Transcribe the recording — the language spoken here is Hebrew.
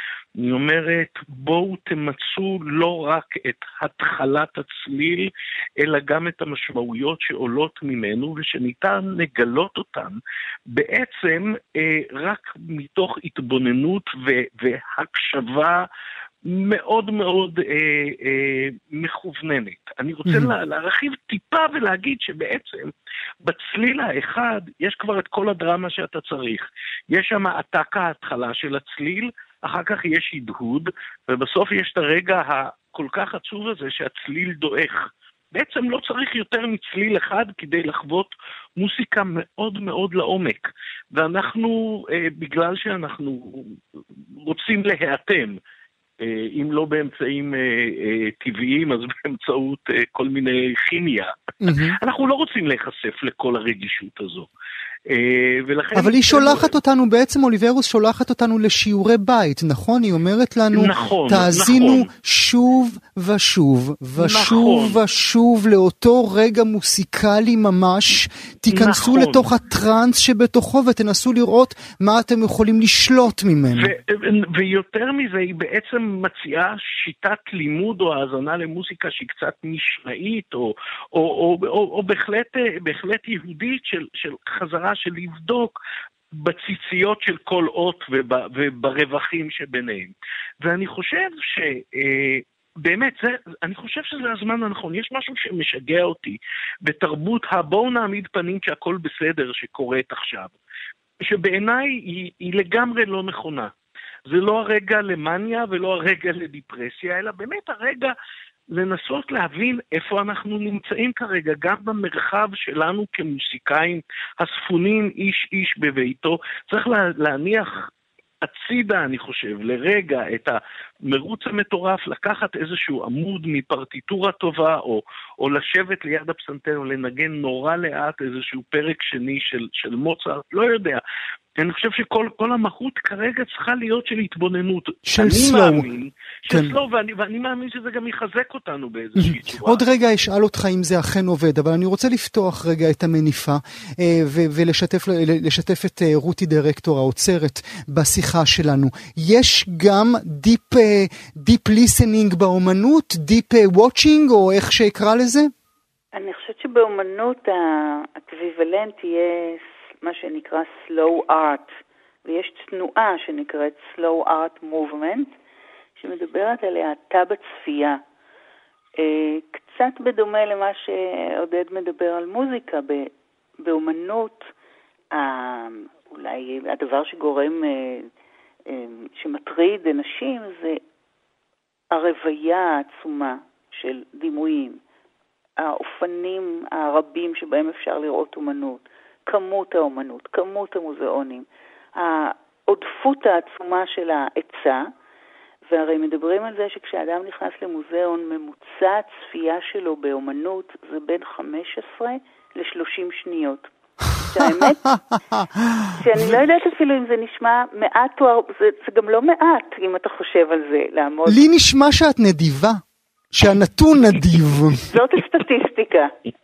היא אומרת, בואו תמצו לא רק את התחלת הצליל, אלא גם את המשמעויות שעולות ממנו, ושניתן לגלות אותן בעצם אה, רק מתוך התבוננות והקשבה מאוד מאוד אה, אה, מכווננת. אני רוצה mm-hmm. להרחיב טיפה ולהגיד שבעצם בצליל האחד יש כבר את כל הדרמה שאתה צריך. יש שם עתק ההתחלה של הצליל, אחר כך יש הדהוד, ובסוף יש את הרגע הכל כך עצוב הזה שהצליל דועך. בעצם לא צריך יותר מצליל אחד כדי לחוות מוסיקה מאוד מאוד לעומק. ואנחנו, אה, בגלל שאנחנו רוצים להיאטם, אם לא באמצעים אה, אה, טבעיים, אז באמצעות כל מיני כימיה. Mm-hmm. אנחנו לא רוצים להיחשף לכל הרגישות הזו. אה, ולכן... אבל היא שולחת אותנו, בעצם אוליברוס שולחת אותנו לשיעורי בית, נכון? היא אומרת לנו, נכון, תאזינו נכון. שוב ושוב, ושוב נכון. ושוב לאותו רגע מוסיקלי ממש, תיכנסו נכון. לתוך הטראנס שבתוכו ותנסו לראות מה אתם יכולים לשלוט ממנו. ו- ויותר מזה, היא בעצם מציעה שיטת לימוד או האזנה למוזיקה שהיא קצת משנאית, או, או, או, או, או בהחלט, אה, בהחלט יהודית של, של חזרה של לבדוק בציציות של כל אות וב, וברווחים שביניהם. ואני חושב ש... אה, באמת, זה, אני חושב שזה הזמן הנכון. יש משהו שמשגע אותי בתרבות הבואו נעמיד פנים שהכל בסדר שקורית עכשיו, שבעיניי היא, היא לגמרי לא נכונה. זה לא הרגע למאניה ולא הרגע לדיפרסיה, אלא באמת הרגע לנסות להבין איפה אנחנו נמצאים כרגע, גם במרחב שלנו כמוסיקאים הספונים איש איש בביתו. צריך לה, להניח הצידה, אני חושב, לרגע את המרוץ המטורף, לקחת איזשהו עמוד מפרטיטורה טובה, או, או לשבת ליד הפסנתר ולנגן נורא לאט איזשהו פרק שני של, של מוצרט, לא יודע. אני חושב שכל המהות כרגע צריכה להיות של התבוננות. של אני סלואו. מאמין, של כן. סלואו, ואני, ואני מאמין שזה גם יחזק אותנו באיזושהי צורה. עוד רגע אשאל אותך אם זה אכן עובד, אבל אני רוצה לפתוח רגע את המניפה אה, ולשתף את אה, רותי דירקטור האוצרת בשיחה שלנו. יש גם דיפ, דיפ ליסנינג באומנות, דיפ וואצ'ינג, או איך שאקרא לזה? אני חושבת שבאומנות האקוויוולנט יהיה מה שנקרא slow art, ויש תנועה שנקראת slow art movement, שמדברת על האטה בצפייה. אה, קצת בדומה למה שעודד מדבר על מוזיקה, באומנות, אולי הדבר שגורם, אה, אה, שמטריד אנשים זה הרוויה העצומה של דימויים, האופנים הרבים שבהם אפשר לראות אומנות, כמות האומנות, כמות המוזיאונים, העודפות העצומה של ההיצע, והרי מדברים על זה שכשאדם נכנס למוזיאון, ממוצע הצפייה שלו באומנות זה בין 15 ל-30 שניות. שהאמת, שאני לא יודעת אפילו אם זה נשמע מעט או זה, זה גם לא מעט אם אתה חושב על זה, לעמוד. לי נשמע שאת נדיבה, שהנתון נדיב. זאת הסטטיסטיקה.